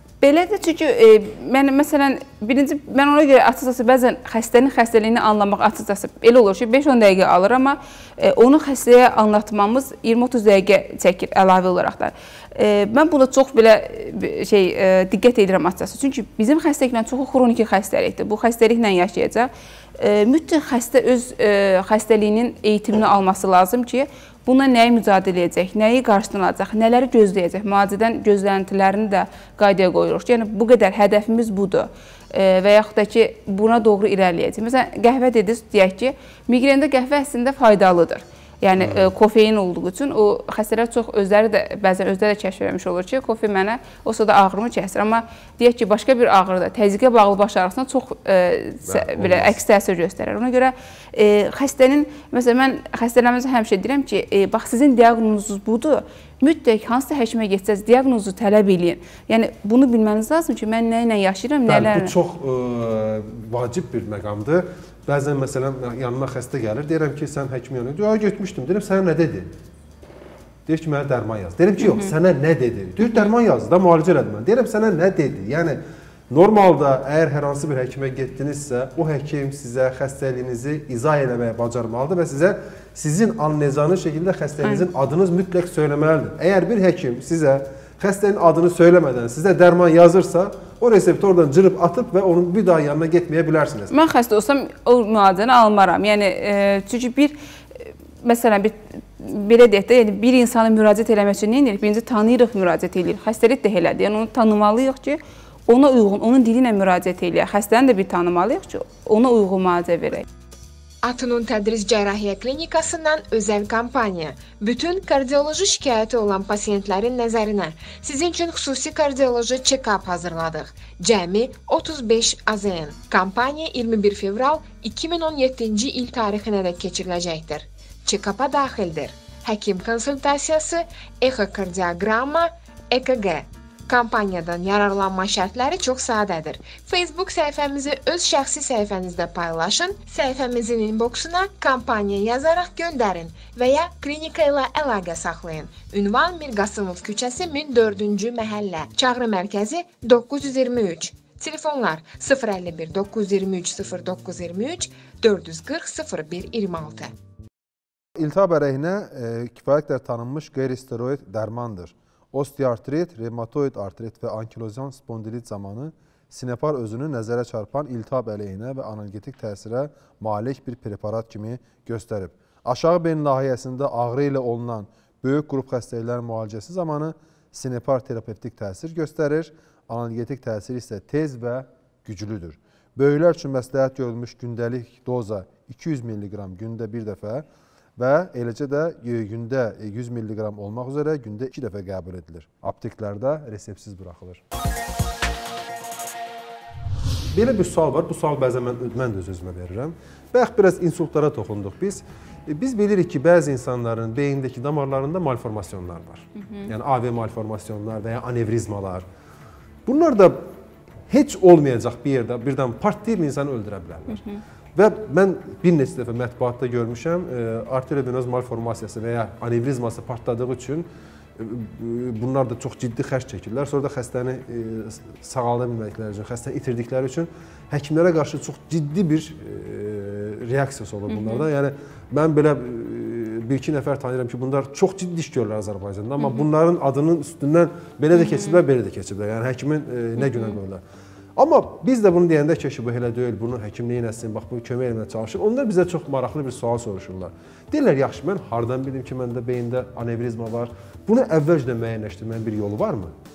Belədir çünki e, mən məsələn birinci mən ona görə açıqcası bəzən xəstənin xəstəliyini anlamaq açıqcası elə olur ki 5-10 dəqiqə alır amma e, onu xəstəyə anlatmamız 20-30 dəqiqə çəkir əlavə olaraq da. E, mən buna çox belə e, şey e, diqqət edirəm açıqcası. Çünki bizim xəstəliklə çoxu xroniki xəstəlikdir. Bu xəstəliklə yaşayacaq. E, mütləq xəstə öz e, xəstəliyinin eğitimini alması lazım ki, Buna nəyi mücadilə edəcək, nəyi qarşısına alacaq, nələri gözləyəcək, müalicədən gözləntilərini də qaydaya qoyuruq. Yəni bu qədər hədəfimiz budur. E, və yaxud da ki, buna doğru irəliləyəcək. Məsələn, qəhvə dediniz, deyək ki, miqrendə qəhvə əslində faydalıdır. Yəni e, kofein olduğu üçün o xəstələr çox özləri də bəzən özləri də kəşf etmiş olur ki, kofe mənə o sırada ağrımı kəsir, amma deyək ki, başqa bir ağrıda təzyiqə bağlı baş ağrısına çox e, belə əks təsir göstərir. Ona görə e, xəstənin məsələn mən xəstələrimizə həmişə deyirəm ki, e, bax sizin diaqnozunuz budur. Mütləq hansısa həkimə getsəz diaqnozu tələb eləyin. Yəni bunu bilməniz lazım ki, mən nə ilə yaşayıram, Bəli, nələrlə. bu çox ə, vacib bir məqamdır. Bəzən məsələn yanıma xəstə gəlir, deyirəm ki, sən həkim yanına, deyir, "Ay getmişdim." Deyirəm, "Sənə nə dedi?" Deyir ki, mənə dərman yaz. Deyirəm ki, yox, sənə nə dedi? Deyir, dərman yazdı da, müalicə elədim mən. Deyirəm, sənə nə dedi? Yəni normalda əgər hər hansı bir həkimə getdinizsə, o həkim sizə xəstəliyinizi izah eləməyə bacarmalıdır və sizə sizin anleyəcağınız şəkildə xəstəliyinizin adınız mütləq söyləməlidir. Əgər bir həkim sizə xəstənin adını söyləmədən sizə dərman yazırsa, o resepti oradan cırıb atıb və onun bir daha yanına getməyə bilərsiniz. Mən xəstə olsam o müalicəni almaram. Yəni e, çünki bir e, məsələn bir belə deyək də, yəni bir insana müraciət eləmək üçün nə edirik? Birinci tanıyırıq, müraciət eləyirik. Xəstəlik də elədir. Yəni onu tanımalıyıq ki, ona uyğun, onun dili ilə müraciət eləyək. Xəstəni də bir tanımalıyıq ki, ona uyğun müalicə verək. Atunun Tədris Cərrahiyyə Klinikasından özəl kampaniya. Bütün kardioloji şikayəti olan pasiyentlərin nəzərinə sizin üçün xüsusi kardioloji check-up hazırladıq. Cəmi 35 AZN. Kampaniya 21 fevral 2017-ci il tarixinədək keçiriləcəkdir. Check-up'a daxildir. Həkim konsultasiyası, ekokardioqramma, EKG. Kampaniyadan yararlanma şərtləri çox sadədir. Facebook səhifəmizi öz şəxsi səhifənizdə paylaşın, səhifəmizin inboksuna kampaniya yazaraq göndərin və ya klinika ilə əlaqə saxlayın. Ünvan Mir Qasımov küçəsi 1004-cü məhəllə, Çağrı mərkəzi 923. Telefonlar 051 923 0923 440 0126. İltihab əleyhinə e, kifayət qədər tanınmış qeyri-steroid dərmandır. Osteoartrit, revmatoid artrit və ankilozyan spondilit zamanı Sinepar özünü nəzərə çarpan iltihab əleyhinə və analgetik təsirə malik bir preparat kimi göstərib. Aşağı beyin layihəsində ağrı ilə olunan böyük qrup xəstəliklərin müalicəsi zamanı Sinepar terapevtik təsir göstərir, analgetik təsir isə tez və güclüdür. Böyüklər üçün məsləhət görülmüş gündəlik doza 200 mq gündə bir dəfə və eləcə də e, gündə 100 mq olmaq üzrə gündə 2 dəfə qəbul edilir. Apteklərdə reseptsiz buraxılır. Belə bir sual var. Bu sual bəzən mən, mən də öz özümə verirəm. Bayaq biraz insultlara toxunduq biz. E, biz bilirik ki, bəzi insanların beyindəki damarlarında malformasyonlar var. Hı -hı. Yəni AV malformasyonlar və ya anevrizmalar. Bunlar da heç olmayacaq bir yerdə birdən partlayıb insanı öldürə bilərlər. Hı -hı. Və mən bir neçə dəfə mətbuatda görmüşəm, e, arteriovenoz malformasiyası və ya anevrizması partladığı üçün e, bunlar da çox ciddi xərc çəkirlər. Sonra da xəstəni sağalda bilmədikləri üçün, xəstəni itirdikləri üçün həkimlərə qarşı çox ciddi bir reaksiyası olur bunlarda. Yəni mən belə e, bir-iki nəfər tanıyıram ki, bunlar çox ciddi iş görürlər Azərbaycanda, amma bunların adının üstündən belə də keçiblər, belə də keçiblər. Yəni həkimin e, nə günə qoyurlar. Amma biz də bunu deyəndə ki, bu elə deyil, bunu həkim nə etsin, bax bu kömək etməyə çalışır. Onlar bizə çox maraqlı bir sual soruşurlar. Deyirlər, yaxşı, mən hardan bilim ki, məndə beyində anevrizma var? Bunu əvvəlcədən müəyyənləşdirmənin bir yolu varmı?